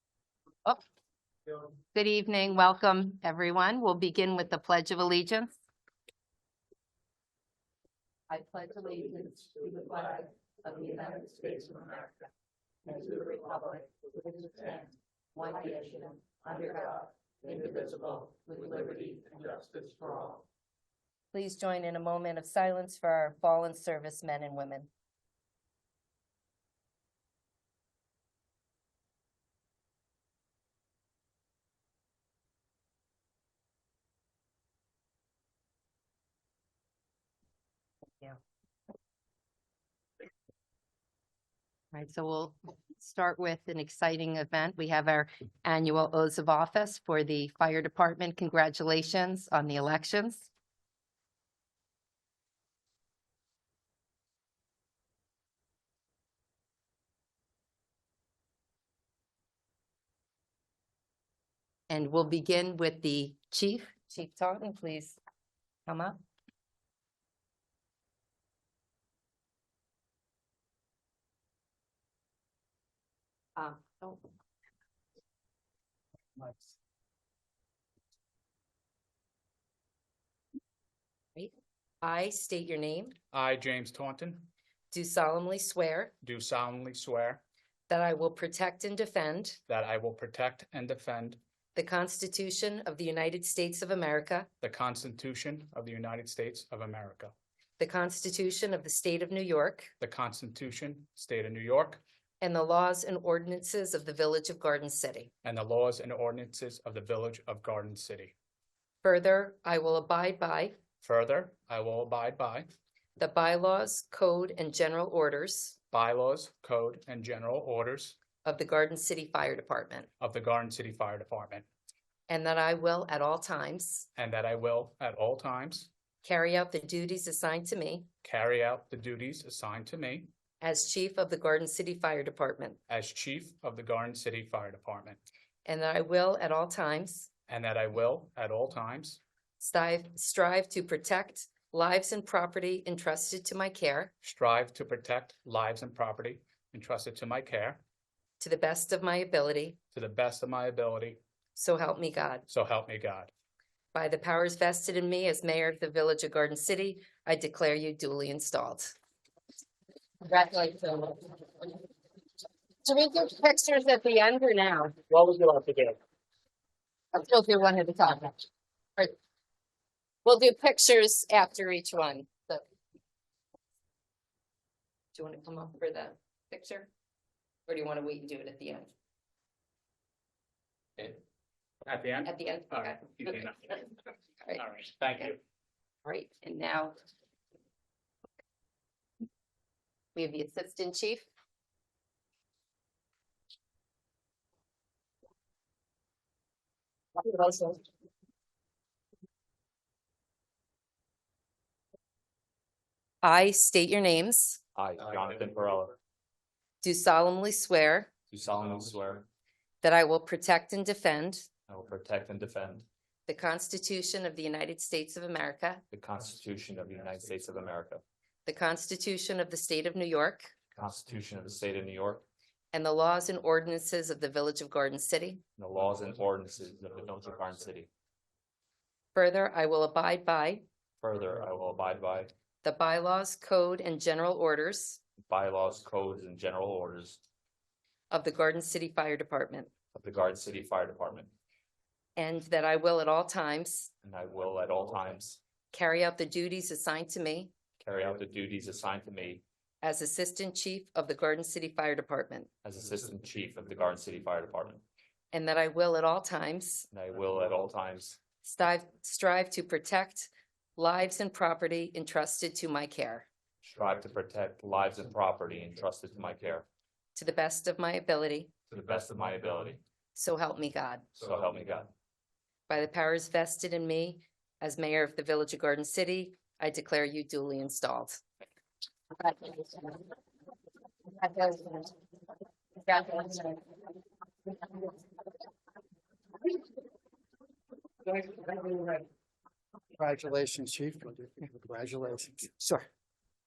Good evening, welcome, everyone. We'll begin with the Pledge of Allegiance. I pledge allegiance to the flag of the United States of America and to the republic for which it stands, one nation, under God, indivisible, with liberty and justice for all. Please join in a moment of silence for our fallen servicemen and women. Right, so we'll start with an exciting event. We have our annual oaths of office for the fire department. Congratulations on the elections. And we'll begin with the chief. Chief Taunton, please come up. Um, oh. Great. I state your name, I, James Taunton, do solemnly swear do solemnly swear that I will protect and defend that I will protect and defend the Constitution of the United States of America, the Constitution of the United States of America, the Constitution of the State of New York, the Constitution, State of New York, and the laws and ordinances of the Village of Garden City. and the laws and ordinances of the Village of Garden City. Further, I will abide by Further, I will abide by the bylaws, code, and general orders bylaws, code, and general orders of the Garden City Fire Department, of the Garden City Fire Department, and that I will at all times and that I will, at all times, Carry out the duties assigned to me carry out the duties assigned to me as Chief of the Garden City Fire Department, as Chief of the Garden City Fire Department, and that I will at all times and that I will, at all times, strive, strive to protect lives and property entrusted to my care Strive to protect lives and property entrusted to my care to the best of my ability, to the best of my ability, so help me God. so help me God. By the powers vested in me as Mayor of the Village of Garden City, I declare you duly installed. Congratulations. Do we do pictures at the end or now? What would you like to do? I'll still do one at a time. Right. We'll do pictures after each one, so. Do you want to come up for the picture? Or do you want to wait and do it at the end? At the end? At the end? All Okay. right. easy enough. All right. All right, thank you. Right, and now. We have the Assistant Chief. I state your names, I, Jonathan Perella, do solemnly swear do solemnly swear that I will protect and defend I will protect and defend the Constitution of the United States of America, the Constitution of the United States of America, the Constitution of the State of New York, the Constitution of the State of New York, and the laws and ordinances of the Village of Garden City. and the laws and ordinances of the Village of Garden City. Further, I will abide by Further, I will abide by the bylaws, code, and general orders bylaws, codes, and general orders of the Garden City Fire Department, of the Garden City Fire Department, and that I will at all times and I will at all times carry out the duties assigned to me carry out the duties assigned to me as Assistant Chief of the Garden City Fire Department, as Assistant Chief of the Garden City Fire Department, and that I will at all times and I will at all times strive, strive to protect lives and property entrusted to my care, strive to protect lives and property entrusted to my care to the best of my ability, to the best of my ability, so help me God. so help me God. By the powers vested in me as mayor of the Village of Garden City, I declare you duly installed. Congratulations, chief. Congratulations. Sir.